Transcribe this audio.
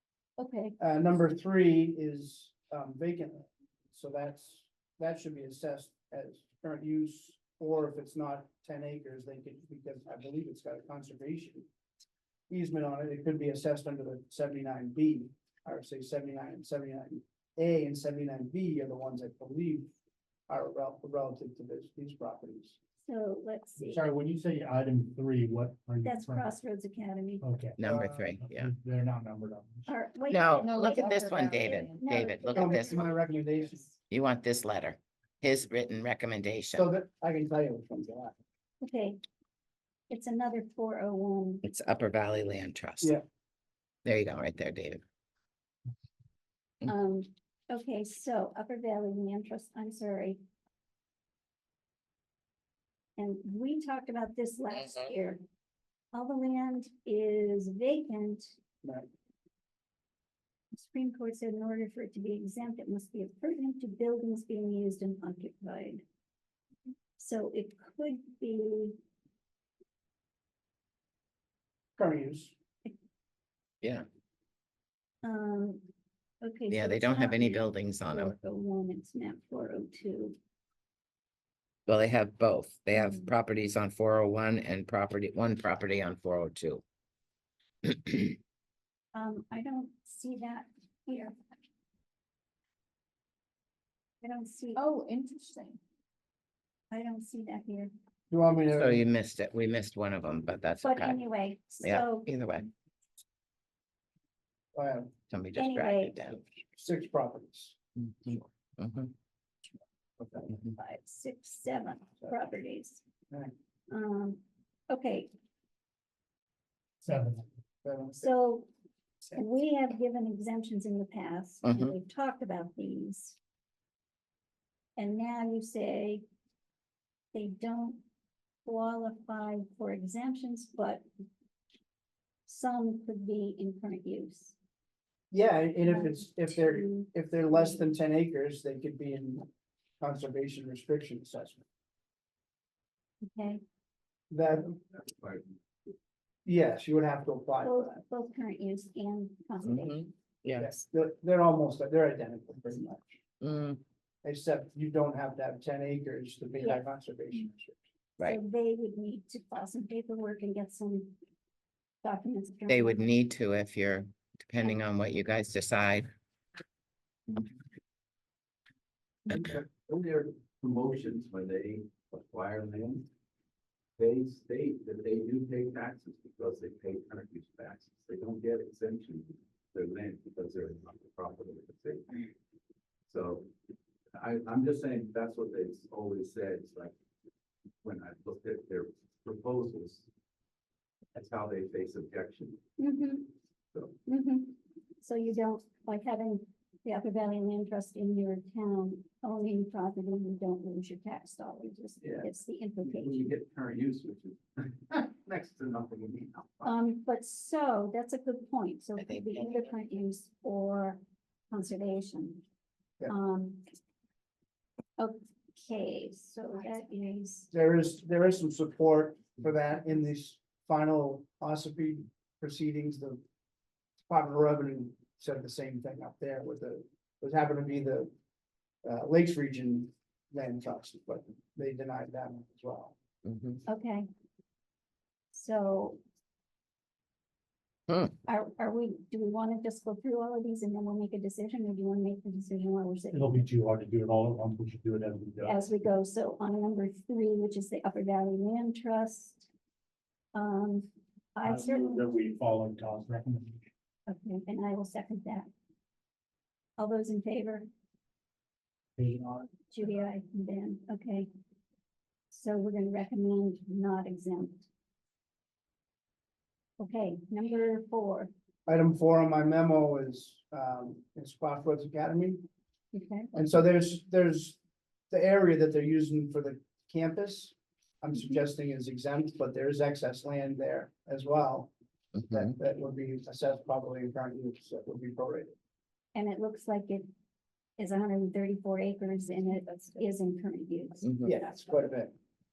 Okay, Uh, number three is, um, vacant, land. so that's, that should be assessed as current use. Or if it's not ten acres, they could, because I believe it's got a conservation easement on it, it could be assessed under the seventy-nine B. I would say seventy-nine and seventy-nine A and seventy-nine B are the ones I believe are rel- relative to this, these properties. so let's see, Sorry, when you say item three, what are you? that's referring- Crossroads Academy. Oh. Okay. Number Uh, three, yeah. They're not numbered up. Or wait, No, no, look wait, at this upper one, valley David, area. No, David, look So at this. Oh, My recommendation, You want this letter, his written so recommendation. that I can tell you which ones are. Okay. It's another four oh one. It's Upper Valley Land Trust. Yeah. There you go, right there, David. Mm. Um, okay, so Upper Valley Land Trust, I'm sorry. And we talked about this last Mhm. year. All the land is vacant. Right. The Supreme Court said in order for it to be exempt, it must be appurtenant to buildings being used and occupied. So it could be, current use. um, okay. Yeah, so they it's don't have not any map buildings on them. 401, it's map four oh two. Well, they have both. They have Mm. properties on four oh one and property, one property on four oh two. Um, I don't see that here. I don't see, Oh, interesting. I don't see that here, You want me to? So you missed it. We missed one of them, but that's but okay. anyway, Yeah. so, Either way, I have somebody just dragged it down. uh, six properties. Mhm, mhm, Okay. mhm. five, six, seven properties. Right. Um, okay, Seven. Seven. so Six. we have given exemptions in the past, and Mhm. we've talked about these. And now you say they don't qualify for exemptions, but some could be in current use. Mm, Yeah, and if it's, if they're, to- if they're less than ten acres, they could be in conservation restriction assessment. Okay, That. Yes, you would have to apply both, for that. both current use and conservation. Mhm. Yeah. Yes, they're, they're almost, they're identical pretty much, Mm, except you don't have to have ten acres to be in Yeah. that conservation. restriction. Right. So They would need to file some paperwork and get some documents. They would need to if you're, depending on what you guys decide. In their promotions, when they acquire land, they state that they do pay taxes because they pay current use taxes. They don't get exemption for their land because they're not the property of the state. So I, I'm just saying, that's what they've always said, it's like, when I looked at their proposals, that's how they face objection. Mm-hmm. So- Mm-hmm. So you don't, like having the Upper Valley Land Trust in your town owning property, you don't lose your tax dollars. is- Yeah. It's the When you implication. get current use, which is next to nothing, you need. Um, but so, that's a good point. So it they could be paying either current use or conservation. Yeah. Um. Okay, so that is, There is, there is some support for that in these final OSFP proceedings, the Department of Revenue said the same thing up there with the, was happened to be the uh, Lakes Region land trust, but they denied that one as well. Mhm. okay. So. Hmm. Are, are we, do we want to just go through all of these and then we'll make a decision, or do you want to make the decision while we're sitting It'll be too hard to do it all at once. We should do it as we go. as we go? So on number three, which is the Upper Valley Land Trust. Um, I Uh, certainly. That we follow Tom's recommendation. Okay, and I will second that. All those in favor, Judy, I, and Ben, okay. So we're gonna recommend not exempt. Okay, number four, Item four on my memo is, um, is Crossroads Academy. okay, And so there's, there's the area that they're using for the campus. I'm suggesting is exempt, but there is excess land there as well. Mhm. that, that would be assessed probably in current use, that would be prorated. and it looks like it is hundred and thirty-four acres and it is in current use. Mhm. Yeah, it's quite a bit.